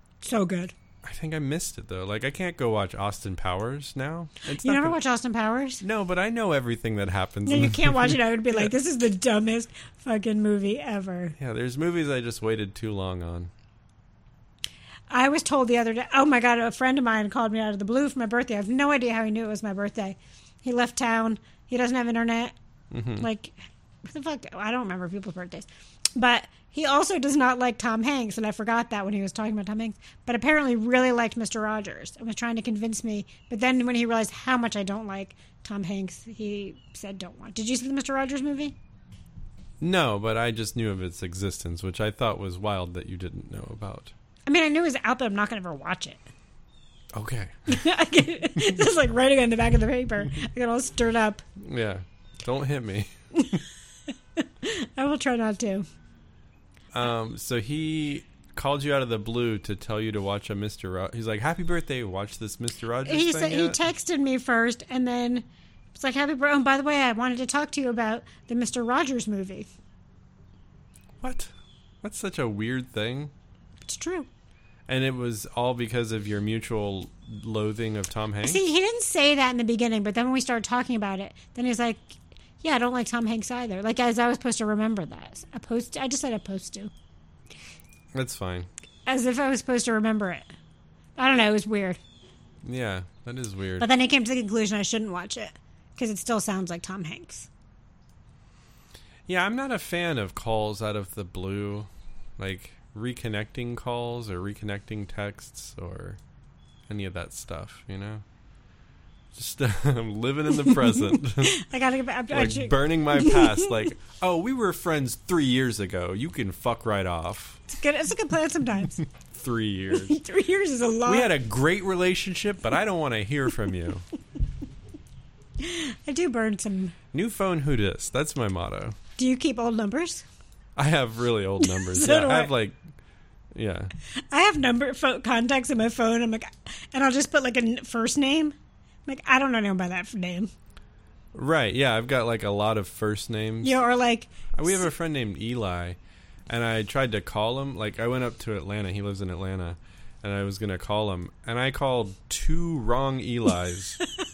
So good. I think I missed it though. Like I can't go watch Austin Powers now. It's You not never gonna- watch Austin Powers? No, but I know everything that happens. No, in you the can't watch it. I would be like, this is the dumbest fucking movie ever. Yeah, there's movies I just waited too long on. I was told the other day, oh my God, a friend of mine called me out of the blue for my birthday. I have no idea how he knew it was my birthday. He left town. He doesn't have internet. Like, what the fuck? I don't remember people's birthdays. But he also does not like Tom Hanks, and I forgot that when he was talking about Tom Hanks. But apparently, really liked Mr. Rogers and was trying to convince me. But then when he realized how much I don't like Tom Hanks, he said, don't want. Did you see the Mr. Rogers movie? No, but I just knew of its existence, which I thought was wild that you didn't know about. I mean, I knew it was out, but I'm not going to ever watch it. Okay. I get, just like writing on the back of the paper. I get all stirred up. yeah. Don't hit me. I will try not to. Um, so he called you out of the blue to tell you to watch a Mr. Ro- He's like, "Happy birthday! Watch this Mr. Rogers." He thing said he yet?" texted me first, and then it's like, "Happy birthday!" Oh, by the way, I wanted to talk to you about the Mister Rogers movie. what? That's such a weird thing. It's true. And it was all because of your mutual loathing of Tom Hanks. See, he didn't say that in the beginning, but then when we started talking about it, then he's like, "Yeah, I don't like Tom Hanks either." Like as I was supposed to remember that. Opposed. I just said opposed to, That's fine. as if I was supposed to remember it. I don't know. It was weird. Yeah, that is weird. But then he came to the conclusion I shouldn't watch it because it still sounds like Tom Hanks. Yeah, I'm not a fan of calls out of the blue, like reconnecting calls or reconnecting texts or any of that stuff, you know? Just I'm living in the present, I gotta get back. I- I like should- burning my past. Like, oh, we were friends three years ago. You can fuck right off. It's good. It's a good plan sometimes. Three years. Three years is a lot. We had a great relationship, but I don't want to hear from you. I do burn some. New phone, who dis? That's my motto. Do you keep old numbers? I have really old numbers. So yeah, do I I. have like, yeah. I have number fo- contacts in my phone. I'm like, and I'll just put like a n- first name. I'm like I don't know anyone by that f- name. Right, yeah, I've got like a lot of first names. You know, or like We have a friend named Eli, and I tried to call him. Like, I went up to Atlanta. He lives in Atlanta, and I was going to call him. And I called two wrong Eli's.